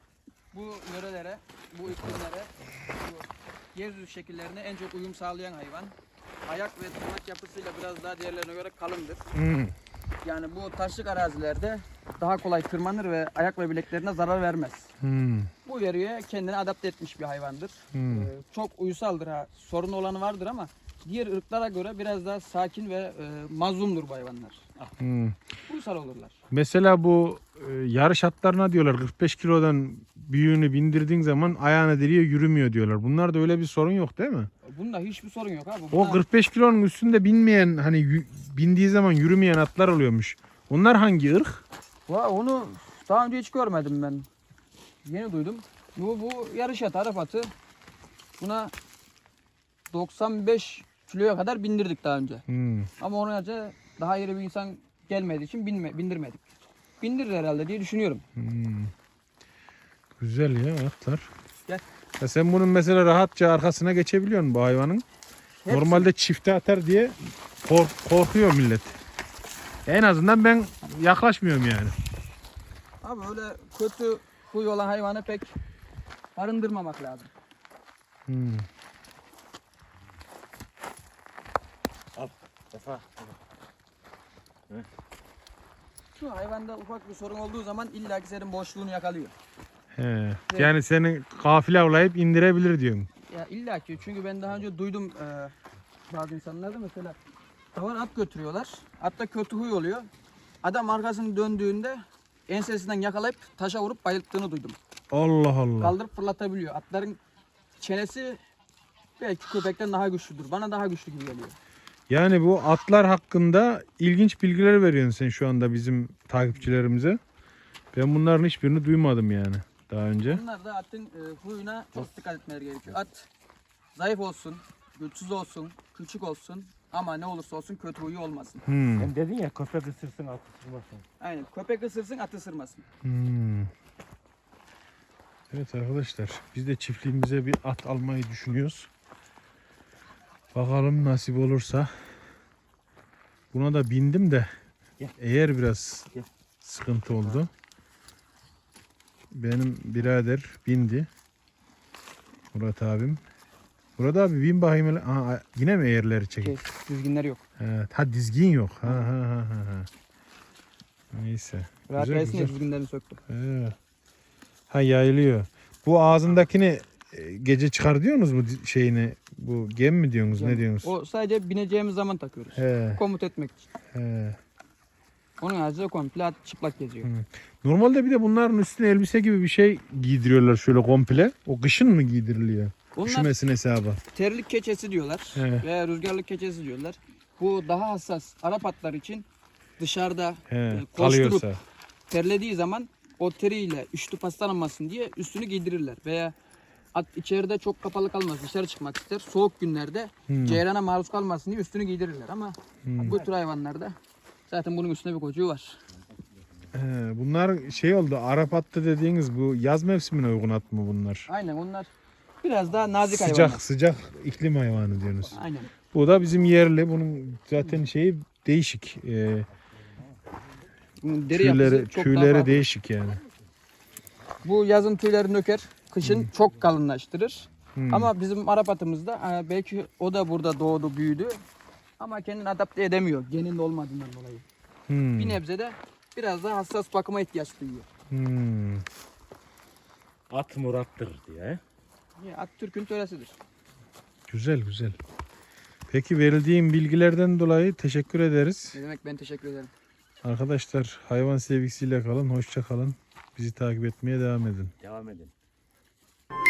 Bu yörelere, bu iklimlere, bu yeryüzü şekillerine en çok uyum sağlayan hayvan. Ayak ve tırnak yapısıyla biraz daha diğerlerine göre kalındır. Hmm. Yani bu taşlık arazilerde daha kolay tırmanır ve ayak ve bileklerine zarar vermez. Hmm. Bu yörüye kendini adapte etmiş bir hayvandır. Hmm. Ee, çok uysaldır ha. Sorun olanı vardır ama diğer ırklara göre biraz daha sakin ve e, mazlumdur bu hayvanlar. Hmm. Uysal olurlar. Mesela bu e, yarış atlarına diyorlar 45 kilodan büyüğünü bindirdiğin zaman ayağına diriyor yürümüyor diyorlar. Bunlarda öyle bir sorun yok değil mi? Bunda hiçbir sorun yok abi. O Buna- 45 kilonun üstünde binmeyen hani bindiği zaman yürümeyen atlar oluyormuş. Onlar hangi ırk? Va, onu daha önce hiç görmedim ben. Yeni duydum. Bu, bu yarış atı, Arap atı. Buna 95 kiloya kadar bindirdik daha önce. Hmm. Ama onun önce daha iri bir insan gelmediği için binme, bindirmedik. Bindirir herhalde diye düşünüyorum. Hmm. Güzel ya atlar. Gel. Ya sen bunun mesela rahatça arkasına geçebiliyorsun bu hayvanın. Hepsi. Normalde çifte atar diye kork- korkuyor millet. En azından ben yaklaşmıyorum yani. Abi öyle kötü huy olan hayvanı pek barındırmamak lazım. Hmm. Sefa. Şu hayvanda ufak bir sorun olduğu zaman illaki senin boşluğunu yakalıyor. He. Yani seni kafile avlayıp indirebilir diyorsun. Ya illaki çünkü ben daha önce duydum e, bazı insanlarda mesela davar at götürüyorlar. Atta kötü huy oluyor. Adam arkasını döndüğünde ensesinden yakalayıp taşa vurup bayılttığını duydum. Allah Allah. Kaldırıp fırlatabiliyor. Atların çenesi belki köpekten daha güçlüdür. Bana daha güçlü gibi geliyor. Yani bu atlar hakkında ilginç bilgiler veriyorsun sen şu anda bizim takipçilerimize. Ben bunların hiçbirini duymadım yani daha önce. Bunlar da atın e, huyuna çok dikkat etmeleri gerekiyor. At zayıf olsun, güçsüz olsun, küçük olsun ama ne olursa olsun kötü huyu olmasın. Hmm. Sen dedin ya köpek ısırsın at ısırmasın. Aynen köpek ısırsın at ısırmasın. Hmm. Evet arkadaşlar biz de çiftliğimize bir at almayı düşünüyoruz. Bakalım nasip olursa. Buna da bindim de Gel. eğer biraz Gel. sıkıntı oldu. Benim birader bindi. Murat abim. Murat abi bin bakayım. Aha, yine mi eğerleri çekip? Şey, düzgünler yok. Evet. Ha dizgin yok. Ha ha ha ha. Neyse. Rahat Güzel, gelsin güzel. düzgünlerini söktüm. He. Ha yayılıyor. Bu ağzındakini e, gece çıkar diyorsunuz mu şeyini? Bu gem mi diyorsunuz? Ne diyorsunuz? O sadece bineceğimiz zaman takıyoruz. He, Komut etmek için. he. Onun haricinde komple çıplak geziyor. Normalde bir de bunların üstüne elbise gibi bir şey giydiriyorlar şöyle komple. O kışın mı giydiriliyor? Bunlar Üşümesin hesabı. terlik keçesi diyorlar He. veya rüzgarlık keçesi diyorlar. Bu daha hassas Arap atlar için dışarıda He, e, koşturup kalıyorsa. terlediği zaman o teriyle üşütüp hastalanmasın diye üstünü giydirirler. Veya at içeride çok kapalı kalmaz dışarı çıkmak ister. Soğuk günlerde Hmm. ceyrana maruz kalmasın diye üstünü giydirirler ama bu tür hayvanlarda zaten bunun üstünde bir kocuğu var. He, bunlar şey oldu. Arap attı dediğiniz bu yaz mevsimine uygun at mı bunlar? Aynen onlar biraz daha nazik Sıcak hayvanlar. sıcak iklim hayvanı diyorsunuz. Aynen. Bu da bizim yerli. Bunun zaten şeyi değişik. Ee, Bunun deri tüyleri çok tüyleri değişik yani. Bu yazın tüylerini döker, kışın çok kalınlaştırır. Hmm. Ama bizim Arap atımızda e, belki o da burada doğdu, büyüdü. Ama kendini adapte edemiyor geninde olmadığından dolayı. Hmm. Bir nebze de biraz daha hassas bakıma ihtiyaç duyuyor. Hmm. At murattır diye. Ya, at Türk'ün töresidir. Güzel güzel. Peki verildiğim bilgilerden dolayı teşekkür ederiz. Ne demek ben teşekkür ederim. Arkadaşlar hayvan sevgisiyle kalın, hoşça kalın. Bizi takip etmeye devam edin. Devam edin.